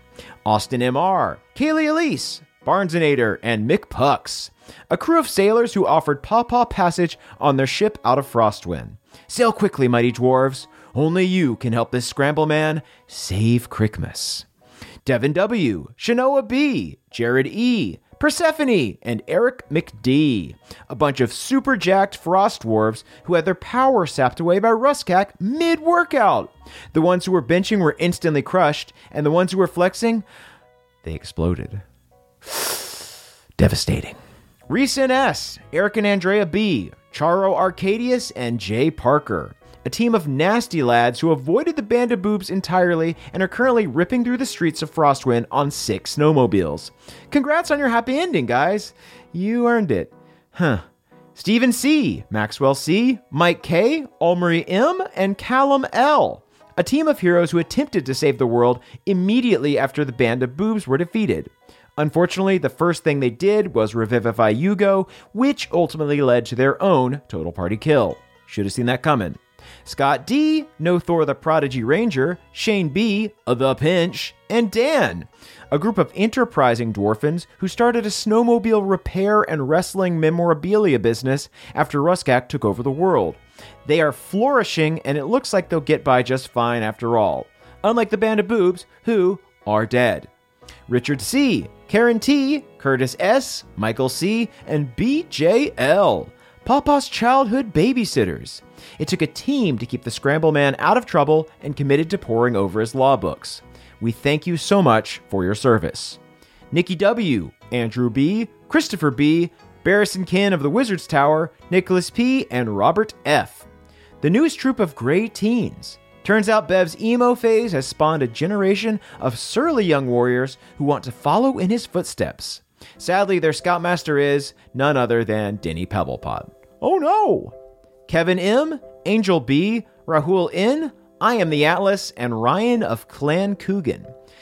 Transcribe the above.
Austin M.R., Kaylee Elise, Barnesonator, and Mick Pucks, a crew of sailors who offered Pawpaw passage on their ship out of Frostwind. Sail quickly, mighty dwarves. Only you can help this scramble man save Crickmas. Devin W., Shanoa B., Jared E., Persephone, and Eric McD. A bunch of super jacked frost dwarves who had their power sapped away by Ruskak mid workout. The ones who were benching were instantly crushed, and the ones who were flexing, they exploded. Devastating. Recent S, Eric and Andrea B, Charo Arcadius, and Jay Parker. a team of nasty lads who avoided the band of boobs entirely and are currently ripping through the streets of Frostwind on six snowmobiles. Congrats on your happy ending, guys. You earned it. Huh. Stephen C., Maxwell C., Mike K., Almery M., and Callum L., a team of heroes who attempted to save the world immediately after the band of boobs were defeated. Unfortunately, the first thing they did was revivify Yugo, which ultimately led to their own total party kill. Should have seen that coming. Scott D, No Thor the Prodigy Ranger, Shane B, The Pinch, and Dan, a group of enterprising dwarfins who started a snowmobile repair and wrestling memorabilia business after Ruskak took over the world. They are flourishing, and it looks like they'll get by just fine after all, unlike the band of boobs, who are dead. Richard C., Karen T., Curtis S., Michael C., and BJL, Papa's childhood babysitters. It took a team to keep the Scramble Man out of trouble and committed to poring over his law books. We thank you so much for your service. Nikki W., Andrew B., Christopher B., Barrison Kin of the Wizard's Tower, Nicholas P., and Robert F. The newest troop of gray teens. Turns out Bev's emo phase has spawned a generation of surly young warriors who want to follow in his footsteps. Sadly, their scoutmaster is none other than Denny Pebblepot. Oh no! Kevin M, Angel B, Rahul N, I am the Atlas, and Ryan of Clan Coogan.